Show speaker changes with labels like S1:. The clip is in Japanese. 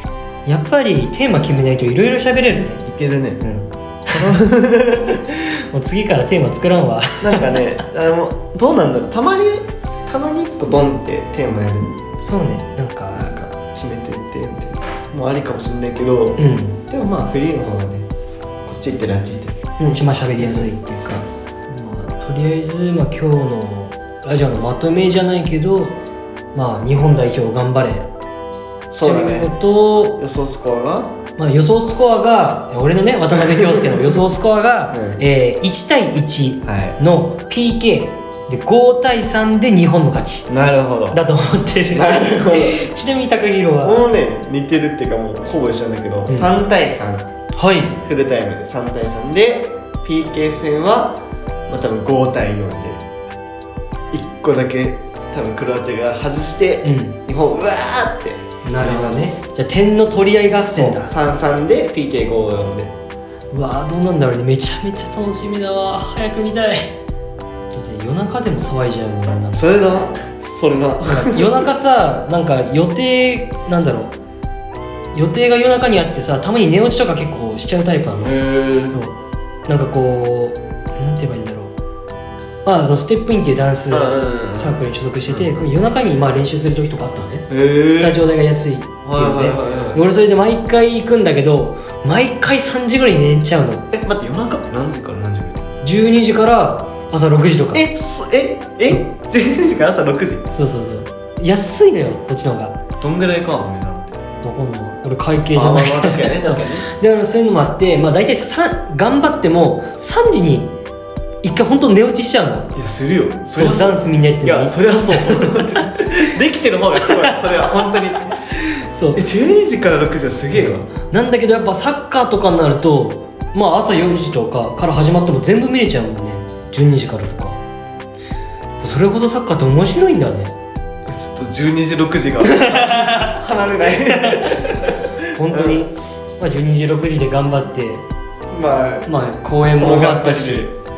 S1: やっぱりテーマ決めないといろいろ喋れるね
S2: いけるね
S1: うんもう次からテーマ作らんわ
S2: なんかねあのどうなんだろうたまにたまに一個ドンってテーマやる
S1: そうねなんか
S2: なんか決めてってみたいなもうありかもしんないけ
S1: う
S2: ど、
S1: ん
S2: でもまあフリーの方がねち行ってるあっち行ってる
S1: うん、しまあ喋りやすいっていうか、まあ、とりあえず、まあ、今日のラジオのまとめじゃないけど、まあ、日本代表頑張れ
S2: そうだね
S1: っていうこと
S2: 予想スコアが
S1: まあ、予想スコアが俺のね渡辺京介の 予想スコアが、
S2: うん
S1: えー1対1
S2: は
S1: の PK で5対3で日本の勝ち
S2: いなるほど
S1: だと思ってる
S2: なる ほど
S1: ちなみに高弘は、
S2: もうね似てるっていうかもうほぼ一緒なんだけど、
S1: ん
S2: 3対3
S1: はい
S2: フルタイムで3対3で PK 戦は、まあ、多分5対4で1個だけ多分クロアチアが外して、
S1: う
S2: 日本うわーって
S1: な
S2: な
S1: る
S2: り
S1: ほど
S2: ま
S1: ね
S2: す
S1: じゃあ点の取り合い合
S2: そう
S1: 戦だ
S2: 33で PK54 で
S1: うわーどうなんだろうねめちゃめちゃ楽しみだわ早く見たいだって夜中でも騒いじゃうもん俺 なんか
S2: それなそれな
S1: なんか夜中さなんか予定なんだろう予定が夜中にあってさたまに寝落ちとか結構しちゃうタイプなの、
S2: ー
S1: そうなんかこうなんて言えばいいんだろうまあそのステップインっていうダンスサークルに所属してて、
S2: うん
S1: これ夜中にまあ練習する時とかあったのね、
S2: え
S1: スタジオ代が安いっていうの
S2: はい
S1: で、
S2: はいはいはい
S1: 俺それで毎回行くんだけど毎回3時ぐらいに寝ちゃうの
S2: え待って夜中って何時から何時まで
S1: 12時から朝6時とか
S2: えそええ12時から朝6時
S1: そうそうそう安いのよそっちの方が
S2: どんぐらいかもねだって
S1: わかんない俺会計じゃない
S2: あまあまあ確かに ね確かにね
S1: であのそういうのもあってまあ大体3頑張っても3時に一回本当寝落ちしちゃうの
S2: いやするよそ
S1: そ
S2: り
S1: う
S2: ゃそ
S1: ダ
S2: う
S1: ンスみんなやって
S2: い
S1: るの
S2: や
S1: に
S2: そりゃそう できてる方がすごいそれは本当に
S1: そう
S2: え12時から6時はすげえわ
S1: なんだけどやっぱサッカーとかになるとまあ朝4時とかから始まっても全部見れちゃうもんね12時からとかそれほどサッカーって面白いんだね
S2: ちょっと12時6時が 離れない
S1: 本当に、まあ、12時6時で頑張って
S2: まあ
S1: まあ公演も終わった し